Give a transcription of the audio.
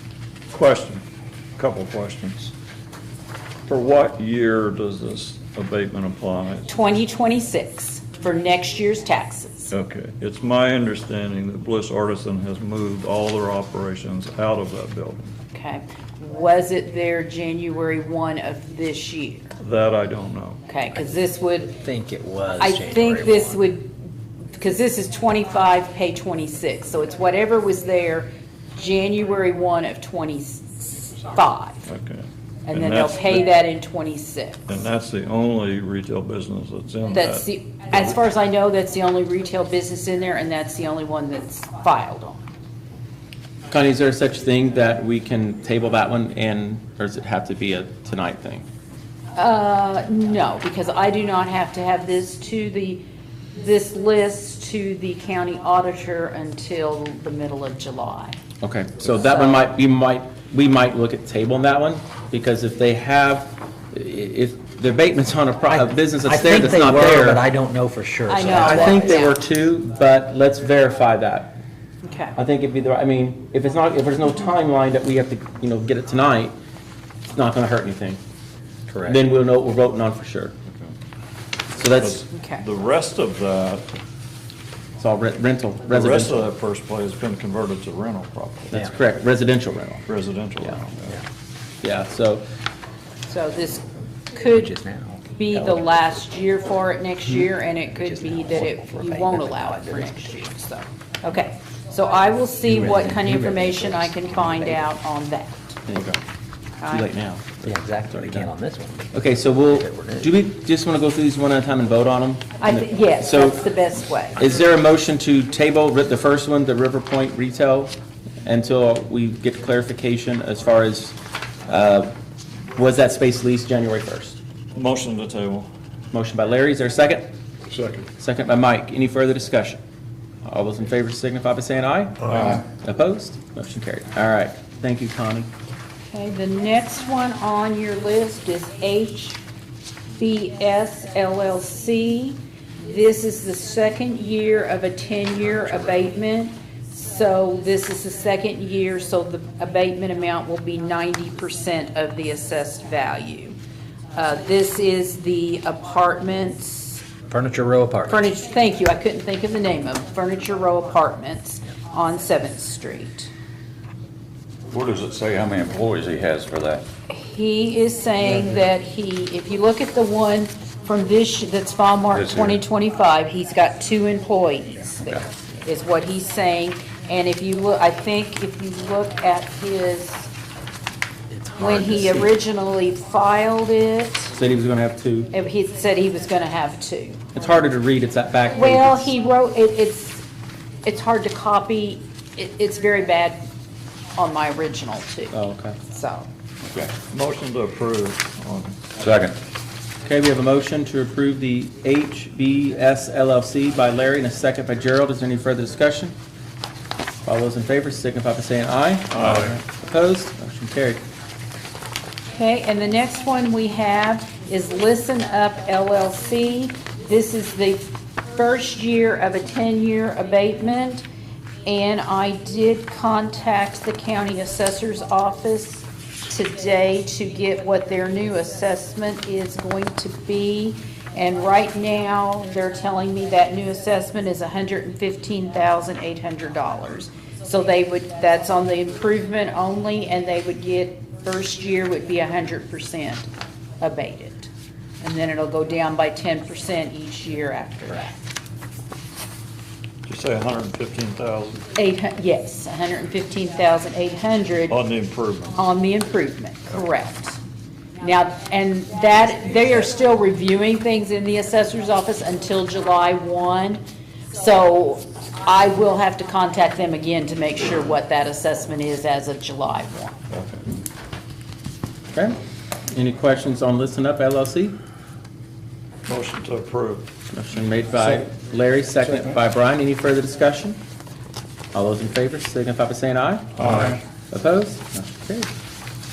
Question, couple questions. For what year does this abatement apply? 2026 for next year's taxes. Okay, it's my understanding that Bliss Artisan has moved all their operations out of that building. Okay. Was it there January 1 of this year? That I don't know. Okay, because this would, think it was. I January think this 1. would, because this is 25, pay 26. So it's whatever was there January 1 of 25. Okay. And then they'll that's pay the- that in 26. And that's the only retail business that's in that. That's the, as far as I know, that's the only retail business in there, and that's the only one that's filed on. Connie, is there such thing that we can table that one and, or does it have to be a tonight thing? Uh, no, because I do not have to have this to the, this list to the county auditor until the middle of July. Okay, so that one might, we might, we might look at tabling that one, because if they have, i- if the abatement's on a pro- a business I that's there think that's they not were, there. But I don't know for sure. I so know. that's I why- think there Yeah. were two, but let's verify that. Okay. I think it'd be the, I mean, if it's not, if there's no timeline that we have to, you know, get it tonight, it's not gonna hurt anything. Correct. Then we'll know what we're voting on for sure. So that's, Okay. The rest of that, it's all re- rental, the rest of residential. that first play has been converted to rental property, That's correct, residential rental. residential Yeah. rental. Yeah, so, So this Which could is now. be the last year for it next year, Hmm. and it could be that it, you won't allow it for next year, so. Okay, so I will see what kind of information I can find out on that. okay, all too right? late now. Yeah, exactly. We can't on this one. Okay, so we'll, do we just want to go through these one at a time and vote on them? I, thi- yes, So- that's the best way. Is there a motion to table the first one, the River Point retail, until we get clarification as far as, uh, was that space leased January 1st? Motion to table. Motion by Larry, is there a second? Second. Second by Mike, any further discussion? All those in favor signify by saying aye. Aye. Opposed? Motion carried. All right, thank you, Connie. Okay, the next one on your list is HBS LLC. This is the second year of a 10-year abatement. So this is the second year, so the abatement amount will be 90% of the assessed value. Uh, This is the apartments, Furniture Row Apartments. furniture, thank you, I couldn't think of the name of, it, Furniture Row Apartments on 7th Street. Where does it say how many employees he has for that? He is saying that he, if you look at the one from this, that's file mark This year. 2025, he's got two employees there, is what he's saying. And if you look, I think if you look at his, It's hard when to he see. originally filed it, Said he was going to have two. eh, he said he was going to have two. It's harder to read, it's that back page. Well, It's- he wrote, it, it's, it's hard to copy, it, it's very bad on my original too. Oh, okay. So, Okay. Motion to approve on Second. Okay, we have a motion to approve the HBS LLC by Larry and a second by Gerald. Is there any further discussion? All those in favor signify by saying aye. Aye. Opposed? Motion carried. Okay, and the next one we have is Listen Up LLC. This is the first year of a 10-year abatement, and I did contact the county assessor's office today to get what their new assessment is going to be. And right now, they're telling me that new assessment is $115,800. So they would, that's on the improvement only, and they would get, first year would be hundred percent abated. And then it'll go down by ten percent each year after that. Did you say 115,000 Eight, hun- yes, hundred and fifteen thousand eight hundred on the improvement? on the improvement, correct. Now, and that, they are still reviewing things in the assessor's office until July one. So I will have to contact them again to make sure what that assessment is as of July one. Okay? Any questions on Listen Up LLC? Motion to approve. Motion made by Larry, second by Brian. Any further discussion? All those in favor signify by saying aye. Aye. Opposed? Motion carried.